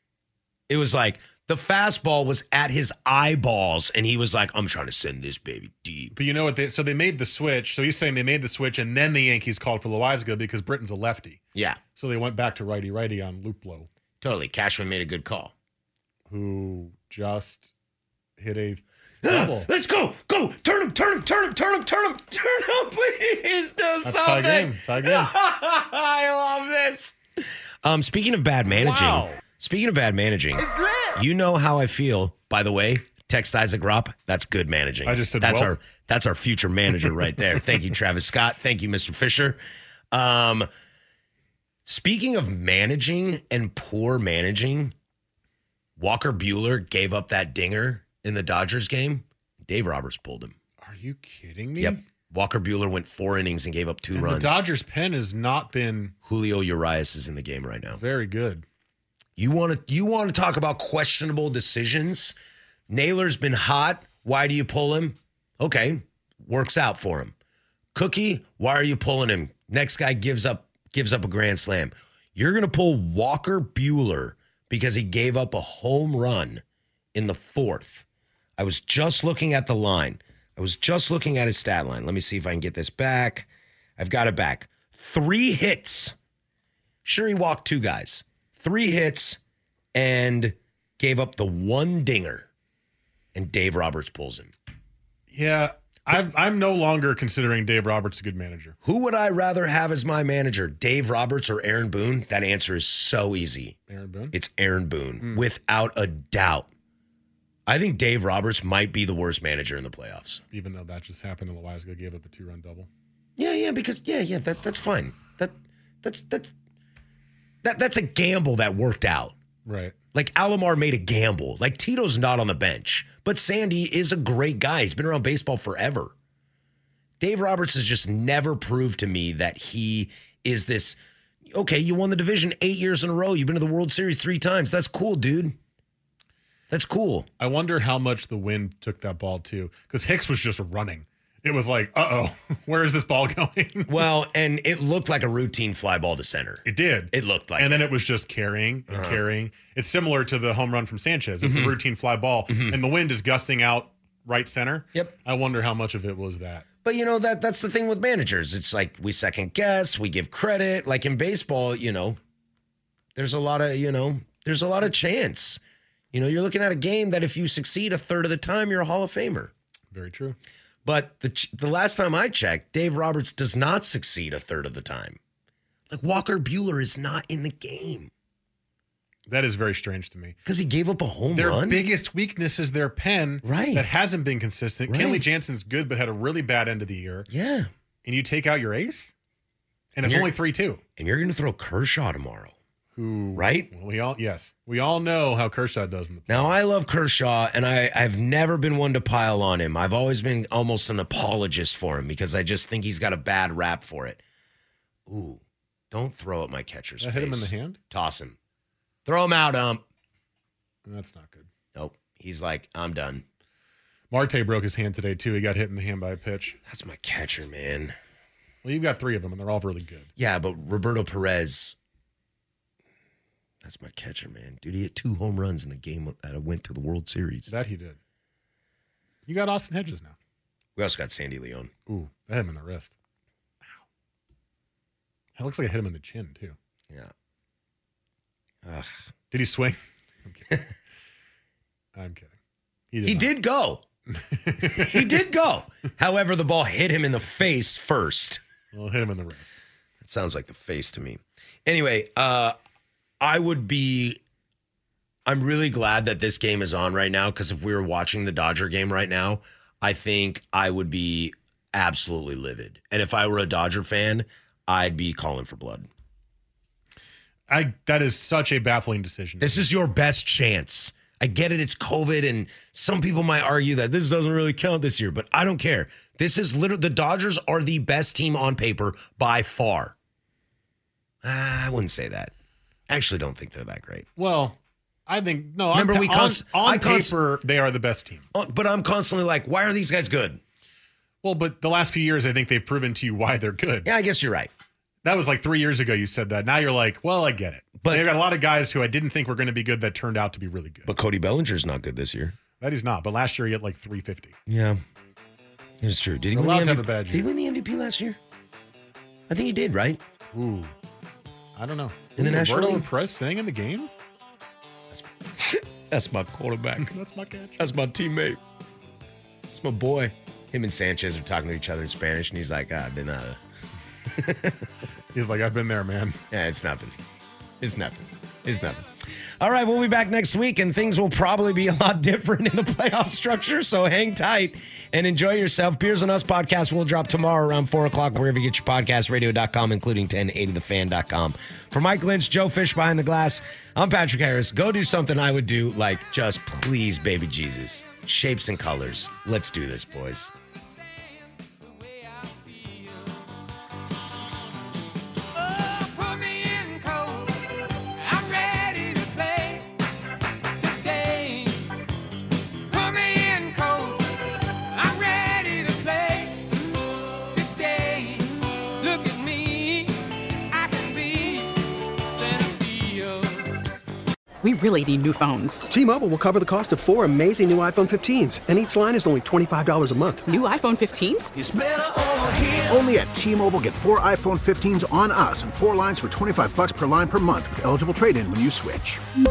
It was like the fastball was at his eyeballs and he was like, I'm trying to send this baby deep. But you know what? They, so they made the switch. So he's saying they made the switch, and then the Yankees called for Loizaga because Britain's a lefty. Yeah, So they went back to righty righty on Luplo, totally. Cashman made a good call. who just hit a double. Let's go, go, turn him, turn him, turn him, turn him, turn him, turn him, please do That's tie something. game. Tie game. I love this. Um, speaking of bad managing, speaking of bad managing, you know how I feel. By the way, text Isaac Rop. That's good managing. I just said, that's well. our that's our future manager right there. Thank you, Travis Scott. Thank you, Mr. Fisher. Um, speaking of managing and poor managing, Walker Bueller gave up that dinger in the Dodgers game. Dave Roberts pulled him. Are you kidding me? Yep. Walker Bueller went four innings and gave up two Mm-hmm. And the runs. Dodgers pen has not been Julio Urias is in the game right now. very good. You want to you want to talk about questionable decisions? Naylor's been hot. Why do you pull him? Okay, works out for him. Cookie, why are you pulling him? Next guy gives up gives up a grand slam. You're going to pull Walker Bueller because he gave up a home run in the 4th. I was just looking at the line. I was just looking at his stat line. Let me see if I can get this back. I've got it back. 3 hits. Sure he walked two guys. 3 hits and gave up the one dinger. And Dave Roberts pulls him. Yeah. I've, I'm no longer considering Dave Roberts a good manager. Who would I rather have as my manager, Dave Roberts or Aaron Boone? That answer is so easy. Aaron Boone. It's Aaron Boone, without a doubt. I think Dave Roberts might be the worst manager in the playoffs. Even though that just happened, and Loizaga gave up a two run double. Yeah, yeah, because yeah, yeah, that that's fine. That that's that's that that's a gamble that worked out. Right. Like Alomar made a gamble. Like Tito's not on the bench, but Sandy is a great guy. He's been around baseball forever. Dave Roberts has just never proved to me that he is this. Okay, you won the division eight years in a row. You've been to the World Series three times. That's cool, dude. That's cool. I wonder how much the wind took that ball too, because Hicks was just running. It was like, uh oh, where is this ball going? Well, and it looked like a routine fly ball to center. It did. It Uh-huh. looked like and then it was just carrying and carrying. It's similar to the home run from Sanchez. Mm-hmm. It's a routine fly ball, and the wind is gusting out right center. Yep. I wonder how much of it was that. But you know that that's the thing with managers. It's like we second guess, we give credit. Like in baseball, you know, there's a lot of you know, there's a lot of chance. You know, you're looking at a game that if you succeed a third of the time, you're a Hall of Famer. Very true. But the ch- the last time I checked, Dave Roberts does not succeed a third of the time. Like Walker Bueller is not in the game That is very strange to me. because he gave up a home Their run. biggest weakness is their pen, Right. That hasn't been consistent. Right. Kenley Jansen's good, but had a really bad end of the year. yeah, And you take out your ace, and it's You're- only three two. and you're gonna throw Kershaw tomorrow. Who? Right? Well, we all yes, we all know how Kershaw does in the Now I love Kershaw, and I, I've never been one to pile on him. I've always been almost an apologist for him because I just think he's got a bad rap for it. Ooh, don't throw at my catcher's That hit face. him in the hand? Toss him. Throw him out, ump. That's not good. Nope. He's like, I'm done. Marte broke his hand today too. He got hit in the hand by a pitch. That's my catcher, man. Well, you've got three of them, and they're all really good. Yeah, but Roberto Perez. That's my catcher, man. Dude, he hit two home runs in the game that went to the World Series. That he did. You got Austin Hedges now. we also got Sandy Leone. Ooh, that hit him in the wrist. Ow. That looks like it hit him in the chin too. Yeah. Ugh. Did he swing? I'm kidding. I'm kidding. He not. did go. he did go. However, the ball hit him in the face first. Well, hit him in the wrist. It sounds like the face to me. Anyway, uh, I would be. I'm really glad that this game is on right now because if we were watching the Dodger game right now, I think I would be absolutely livid. And if I were a Dodger fan, I'd be calling for blood. I that is such a baffling decision. This is your best chance. I get it, it's COVID, and some people might argue that this doesn't really count this year, but I don't care. This is literally the Dodgers are the best team on paper by far. Ah, I wouldn't say that. I actually don't think they're that great. Well, I think no. Remember on, we on- const- on, I const- paper they are the best team. Oh, But I'm constantly like, why are these guys good? Well, but the last few years I think they've proven to you why they're good. Yeah, I guess you're right. That was like three years ago you said that. Now you're like, well, I get it. But- But they've got a lot of guys who I didn't think were going to be good that turned out to be really good. But Cody Bellinger's not good this year. That is not. But last year he had like 350. Yeah, it's true. Did he They're win allowed the to have MVP? a bad Did he win the MVP last year? I think he did, right? Ooh, I don't know. In the Ooh, National Roberto League? Perez staying in the game? That's my quarterback. That's my catch. That's my teammate. It's my boy. Him and Sanchez are talking to each other in Spanish, and he's like, ah, de nada. He's like, I've been there, man. Yeah, it's nothing. It's nothing. It's nothing. All right, we'll be back next week, and things will probably be a lot different in the playoff structure. So hang tight and enjoy yourself. Beers on Us podcast will drop tomorrow around 4 o'clock, wherever you get your podcast, radio.com, including 1080thefan.com. For Mike Lynch, Joe Fish behind the glass, I'm Patrick Harris. Go do something I would do, like just please, baby Jesus. Shapes and colors. Let's do this, boys. Oh, We really need new phones. T-Mobile will cover the cost of four amazing new iPhone 15s, and each line is only $25 a month. New iPhone 15s? Only at T-Mobile get four iPhone 15s on us and four lines for 25 bucks per line per month with eligible trade-in when you switch.